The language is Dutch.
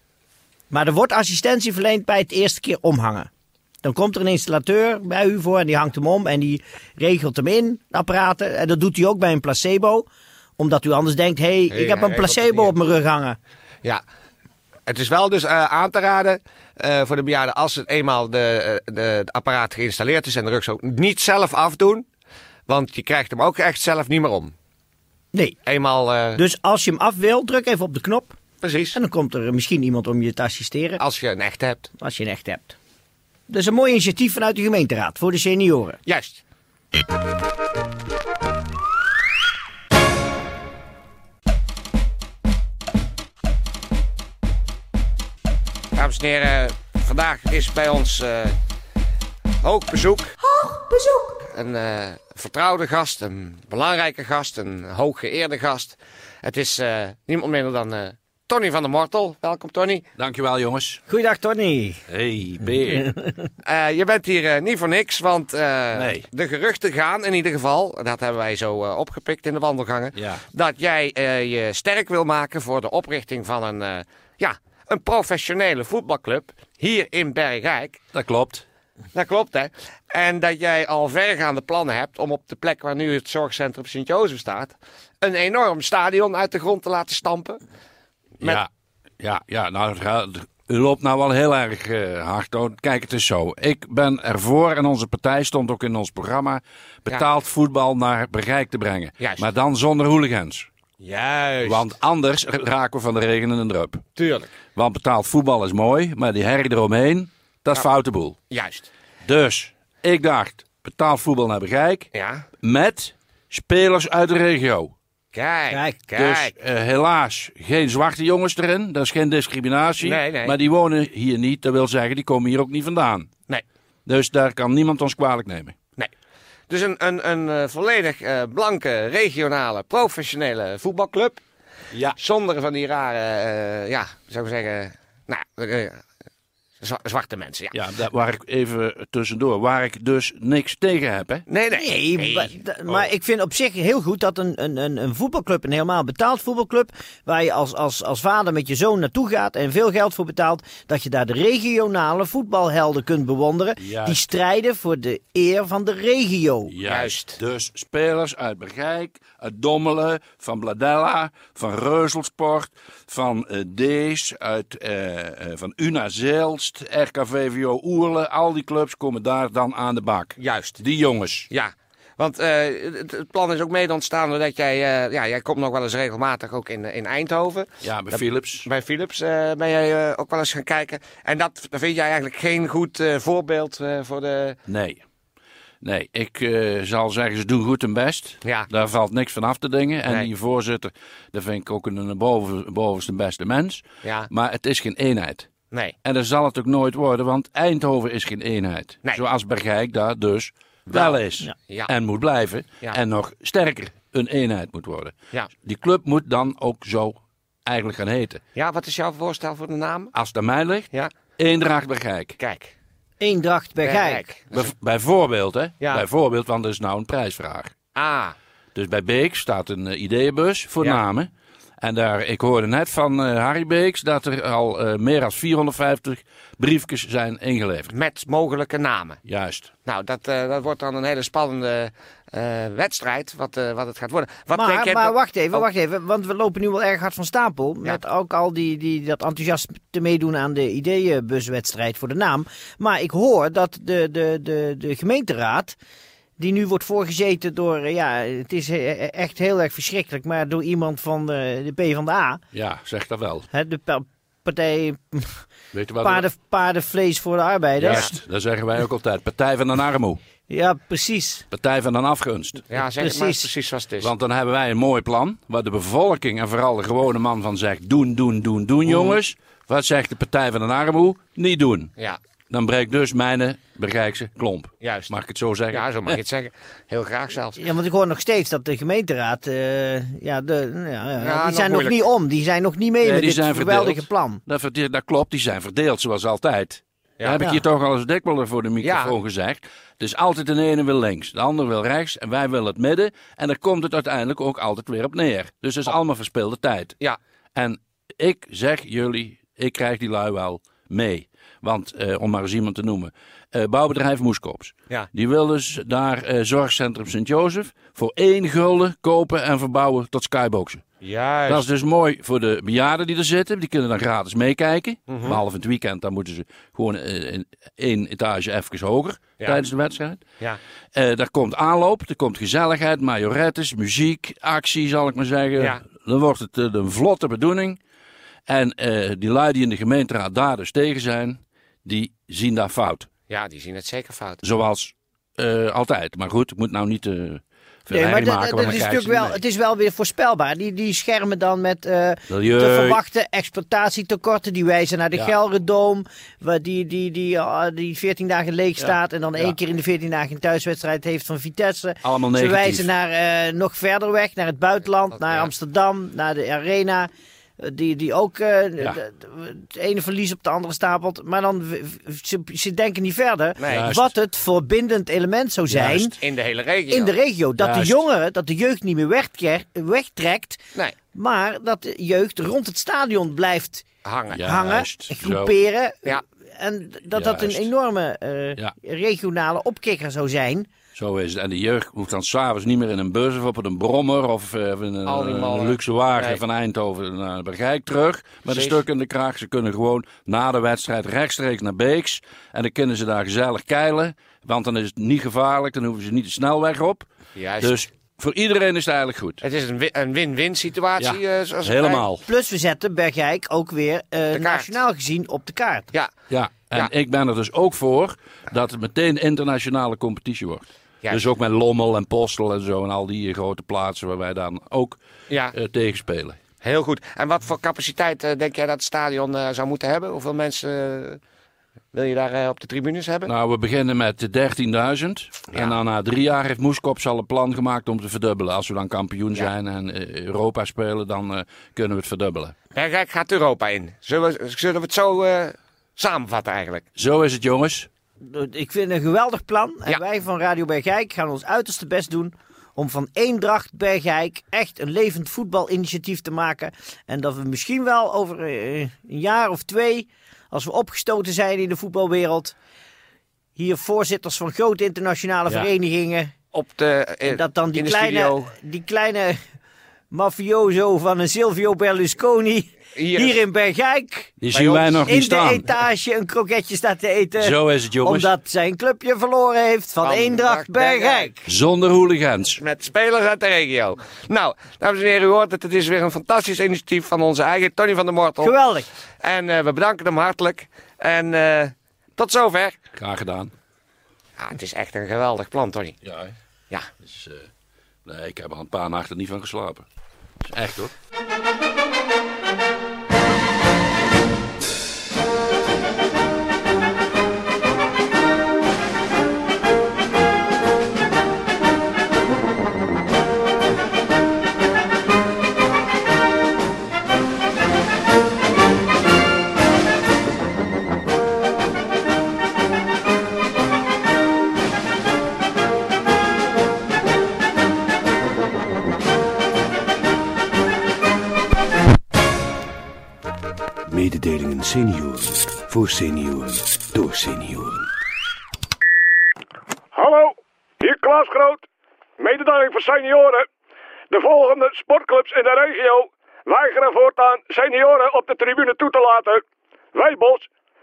Maar er wordt assistentie verleend bij het eerste keer omhangen. Dan komt er een installateur bij u voor en die hangt hem om en die regelt hem in, de apparaten. En dat doet hij ook bij een placebo. Omdat u anders denkt, hé, hey, Hey, ik heb hij een regelt het placebo niet. op mijn rug hangen. Ja. Het is wel dus eh, aan te raden eh, voor de bejaarden als het eenmaal de, eh, de, het apparaat geïnstalleerd is en de rugzak niet zelf afdoen. Want je krijgt hem ook echt zelf niet meer om. Nee. Eenmaal, eh, Dus als je hem af wil, druk even op de knop. precies, En dan komt er misschien iemand om je te assisteren als je een echte hebt. als je een echt hebt. Dat is een mooi initiatief vanuit de gemeenteraad voor de senioren. Juist. Dames en heren, vandaag is bij ons eh hoog bezoek. Een eh, vertrouwde gast, een belangrijke gast, een hooggeëerde gast. Het is eh, niemand minder dan eh, Tony van der Mortel. Welkom, Tony. Dankjewel, jongens. Goeiedag Tony. Hey, Beer. Eh, je bent hier eh, niet voor niks, want eh, Nee. de geruchten gaan in ieder geval, dat hebben wij zo eh, opgepikt in de wandelgangen, Ja. dat jij eh, je sterk wil maken voor de oprichting van een, eh, ja, een professionele voetbalclub hier in Bergrijk. Dat klopt. Dat klopt, hè? En dat jij al vergaande plannen hebt om op de plek waar nu het zorgcentrum Sint-Jozef staat, een enorm stadion uit de grond te laten stampen. Met- Ja, ja, ja. Nou, het gaat- u loopt nou wel heel erg eh, hard. hoor. Kijk, het is zo. Ik ben ervoor en onze partij stond ook in ons programma betaald voetbal naar bereik te brengen. Juist. Maar dan zonder hooligans. Juist. Want anders raken we van de regen in de drup. Tuurlijk. Want betaald voetbal is mooi, maar die herrie eromheen, Dat is foute boel. Juist. Dus ik dacht, betaald voetbal naar Begrijk Ja. met spelers uit de regio. Kijk. Kijk. Kijk. Dus eh, helaas geen zwarte jongens erin. Dat is geen discriminatie. Nee, nee. Maar die wonen hier niet. Dat wil zeggen, die komen hier ook niet vandaan. nee. Dus daar kan niemand ons kwalijk nemen. Nee. Dus een, een, een eh, volledig eh, blanke, regionale, professionele voetbalclub. Ja. Zonder van die rare, eh, ja, zou ik zeggen, nou, eh, zwa- zwarte mensen. Ja. Ja, dat, waar ik even tussendoor, waar ik dus niks tegen heb. Hè? Nee, nee. Nee, maar, d- maar ik vind op zich heel goed dat een, een, een, een voetbalclub, een helemaal betaald voetbalclub, waar je als, als, als vader met je zoon naartoe gaat en veel geld voor betaalt, dat je daar de regionale voetbalhelden kunt bewonderen. Juist. Die strijden voor de eer van de regio. Juist. Dus spelers uit Bergijk, uit Dommelen, van Bladella, van Reuzelsport, van eh, Dees, uit, eh, eh, van Una Zeelst, RKVVO Oerle. Al die clubs komen daar dan aan de bak. Juist. Die jongens. Ja. Want eh, het, het plan is ook mede ontstaan doordat jij, eh, ja, jij komt nog wel eens regelmatig ook in, eh, in Eindhoven. Ja, bij Philips. Bij Philips eh, ben jij eh, ook wel eens gaan kijken. En dat, dat vind jij eigenlijk geen goed eh, voorbeeld eh, voor de... Nee. Nee, ik eh, zal zeggen, ze doen goed hun best. Ja. Daar valt niks van af te dingen. En Nee. die voorzitter, dat vind ik ook een boven, bovenste beste mens. Ja. Maar het is geen eenheid. Nee. En dat zal het ook nooit worden, want Eindhoven is geen eenheid. Nee. Zoals Bergijk daar dus wel is. Ja. En moet blijven. Ja. En nog sterker een eenheid moet worden. Ja. Die club moet dan ook zo eigenlijk gaan heten. Ja, wat is jouw voorstel voor de naam? Als het aan mij ligt, Ja, Eendracht Bergijk. kijk. Eendracht bij Gijk. Kijk. Bijv- bijvoorbeeld, hè? Ja. Bijvoorbeeld, want dat is nou een prijsvraag. Ah, Dus bij Beeks staat een eh, ideeënbus voor Ja. namen. En daar, ik hoorde net van eh, Harry Beeks dat er al eh, meer dan 450 briefjes zijn ingeleverd. met mogelijke namen. Juist. Nou, dat, eh, dat wordt dan een hele spannende eh, wedstrijd, wat, eh, wat het gaat worden. Wat denk Maar, jij- maar wacht even, Oh, wacht even, want we lopen nu wel erg hard van stapel. Met ook al die, die, dat enthousiast te meedoen aan de ideeënbuswedstrijd voor de naam. Maar ik hoor dat de, de, de, de gemeenteraad, die nu wordt voorgezeten door, eh, ja, het is eh, echt heel erg verschrikkelijk, maar door iemand van de, de P van de A, Ja, zeg dat wel. hè, de pa- partij Weet je wat? paarden, Paardenvlees voor de Arbeiders. Juist, dat zeggen wij ook altijd. Partij van de armoe. Ja, precies. Partij van de afgunst. Ja, zeg het maar Precies. precies zoals het is. Want dan hebben wij een mooi plan. Waar de bevolking en vooral de gewone man van zegt: doen, doen, doen, doen, jongens. Wat zegt de Partij van de armoe? Niet doen. Ja, Dan breekt dus mijn Bergijkse klomp. Juist. Mag ik het zo zeggen? ja, zo mag je het zeggen. Heel graag zelfs. Ja, want ik hoor nog steeds dat de gemeenteraad, eh, ja, de, ja, ja, Ja, nog die zijn nog, moeilijk. niet om, die zijn nog niet mee Nee, met die dit zijn geweldige verdeeld. plan. Dat, verde- dat klopt, die zijn verdeeld zoals altijd. Dat heb ik Ja. hier toch al eens dikwijls voor de microfoon Ja. gezegd. Het is altijd de ene wil links, de ander wil rechts en wij willen het midden. En daar komt het uiteindelijk ook altijd weer op neer. Dus dat is allemaal verspilde tijd. Ja, En ik zeg jullie, ik krijg die lui wel mee. Want, eh, om maar eens iemand te noemen, eh, bouwbedrijf Moeskops. Ja. Die wil dus daar eh, zorgcentrum Sint-Jozef voor één gulden kopen en verbouwen tot skyboxen. juist. Dat is dus mooi voor de bejaarden die er zitten. Die kunnen dan gratis meekijken. Mhm. Behalve het weekend, dan moeten ze gewoon eh, in- één etage even hoger Ja. tijdens de wedstrijd. Ja, Eh, daar komt aanloop, er komt gezelligheid, majorettes, muziek, actie zal ik maar zeggen. Ja. Dan wordt het eh, een vlotte bedoeling. En eh, die lui die in de gemeenteraad daar dus tegen zijn, die zien daar fout. ja, die zien het zeker fout. Zoals eh, altijd. Maar goed, ik moet nou niet... eh veel Nee, maar dat- herrie maken, dat- want dat dan is krijg je natuurlijk wel, niet het is wel weer voorspelbaar. Die, die schermen dan met eh, Milieu. te verwachten exploitatietekorten. Die wijzen naar de Ja. Gelredoom, waar die, die, die, ah, die 14 dagen leeg staat. En dan Ja. één keer in de 14 dagen een thuiswedstrijd heeft van Vitesse. Allemaal Ze negatief. wijzen naar, eh, nog verder weg, naar het buitenland, naar ja. Amsterdam, naar de Arena. eh, Die, die ook eh, Ja. d- d- het ene verlies op de andere stapelt. Maar dan, w- w- ze, ze denken niet verder Nee. Juist. wat het verbindend element zou zijn Juist. In de hele regio. in de regio. Dat Juist. de jongeren, dat de jeugd niet meer wegker- wegtrekt, Nee, maar dat de jeugd rond het stadion blijft hangen. Ja. hangen, Juist, zo. groeperen. Ja. En d- dat dat een Juist. enorme eh, Ja. regionale opkikker zou zijn. Zo is het. En de jeugd hoeft dan s'avonds niet meer in een bus of op een brommer of eh, in een, Al die een mannen. luxe wagen Nee. van Eindhoven naar Bergijk terug. Met een Precies. stuk in de kraag. Ze kunnen gewoon na de wedstrijd rechtstreeks naar Beeks. En dan kunnen ze daar gezellig keilen. Want dan is het niet gevaarlijk. Dan hoeven ze niet de snelweg op. Juist. Dus voor iedereen is het eigenlijk goed. Het is een wi- een win-win situatie. eh, zoals het helemaal. Plus we zetten Bergijk ook weer eh, kaart. nationaal gezien op de kaart. lijkt. Ja, Ja, En Ja. ik ben er dus ook voor dat het meteen internationale competitie wordt. Juist. Dus ook met Lommel en Postel en zo en al die grote plaatsen waar wij dan ook Ja. eh, tegenspelen. Heel goed. En wat voor capaciteit eh, denk jij dat het stadion eh, zou moeten hebben? Hoeveel mensen eh, wil je daar eh, op de tribunes hebben? Nou, we beginnen met 13.000. En dan na drie jaar heeft Moeskops al een plan gemaakt om te verdubbelen. Als we dan kampioen zijn en eh, Europa spelen, dan eh, kunnen we het verdubbelen. Bergrijk gaat Europa in. Zullen we, zullen we het zo eh, samenvatten eigenlijk? Zo is het, jongens. Ik vind het een geweldig plan. En Ja. wij van Radio Bergijk gaan ons uiterste best doen om van Eendracht Bergijk echt een levend voetbalinitiatief te maken. En dat we misschien wel over eh, een jaar of twee, als we opgestoten zijn in de voetbalwereld, hier voorzitters van grote internationale Ja. verenigingen, Op de, eh, en dat dan die in de kleine, studio. die kleine mafioso van een Silvio Berlusconi Hier. hier, in Bergijk Die Bij zien wij ons nog in niet de staan. etage een kroketje staat te eten. Zo is het, jongens. Omdat zijn clubje verloren heeft van, Van Eendracht Bergijk. Bergijk. Zonder hooligans. Met spelers uit de regio. Nou, dames en heren, u hoort het. Het is weer een fantastisch initiatief van onze eigen Tony van der Mortel. Geweldig. En eh, we bedanken hem hartelijk. En eh, tot zover. Graag gedaan. Ja, het is echt een geweldig plan, Tony. Ja, hè? Ja. Dus, eh, nee, ik heb er een paar nachten niet van geslapen. Dat is echt hoor. Mededelingen senioren. Voor senioren. Door senioren. Hallo, hier Klaas Groot. Mededeling voor senioren. De volgende sportclubs in de regio weigeren voortaan senioren op de tribune toe te laten. Weibels,